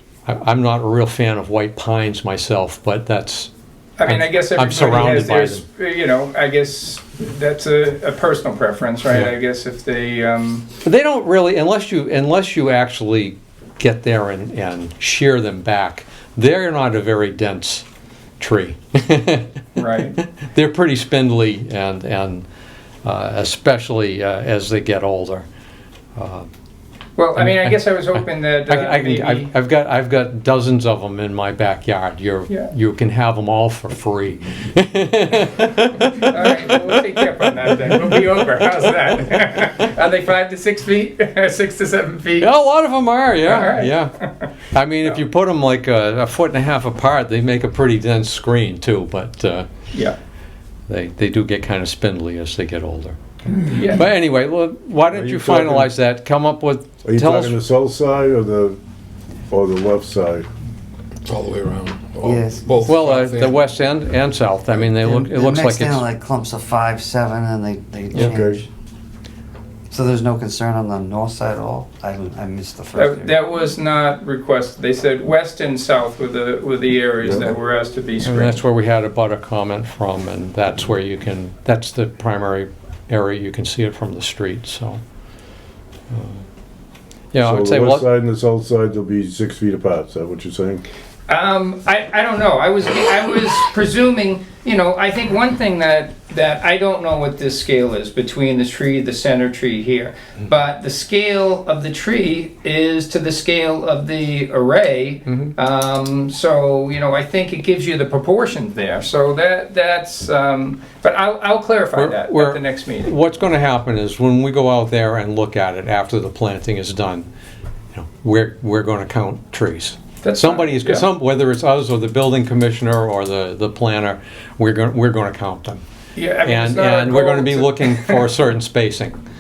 I, I'm not a real fan of white pines myself, but that's, I mean, I guess I'm- I'm everybody has surrounded by theirs, you know, I guess that's a, a personal preference, right? Yeah. I guess if they, um, they don't really, unless you, unless you actually get there and, and shear them back, they're not a very dense tree. right, they're pretty spindly and and uh, especially uh, as they get older. well, I mean, I guess I was hoping that uh, I, I can, maybe, I've, I've got I've got dozens of them in my backyard. You're Yeah. you can have them all for free. all right, well, we'll take you up on that then, we'll be over, how's that? Are they five to six feet, six to seven feet? yeah, a lot of them are. Yeah, All right. yeah. I mean, if you put them like a, a foot and a half apart, they make a pretty dense screen too. But uh, Yeah, they they do get kind of spindly as they get older. But yeah, anyway, well, why don't Are you, you finalize that? Come up with Are you tell talking the us. south side or the, or the left side? It's all the way around. All- Yes. Both. Well, uh, sides the and- west end and south. I mean, they look. It They're looks like mixed in it's like clumps of five, seven, and they, they Yeah. Okay. change. So there's no concern on the north side at all? I, I missed the first that, area. that was not requested, they said west and south were the, were the areas that were asked to be And that's screened. where we had about a comment from, and that's where you can, that's the primary area, you can see it from the street, so. uh, Yeah, I So would say, the west well, side and the south side will be six feet apart, is that what you're saying? Um, I, I don't know. I was I was presuming, you know, I think one thing that that I don't know what this scale is between the tree, the center tree here, Mm-hmm. but the scale of the tree is to the scale of the array. Mm-hmm. Um, so you know, I think it gives you the proportions there. So that that's. Um, but I'll, I'll clarify We're- that we're- at the next meeting. what's gonna happen is when we go out there and look at it after the planting is done, you know, we're, we're gonna count trees. That's fine, Somebody's, yeah. some, whether it's us or the building commissioner or the, the planner, we're gonna, we're gonna count them. Yeah, I mean, it's And, not our and we're gonna goal be to- looking for a certain spacing,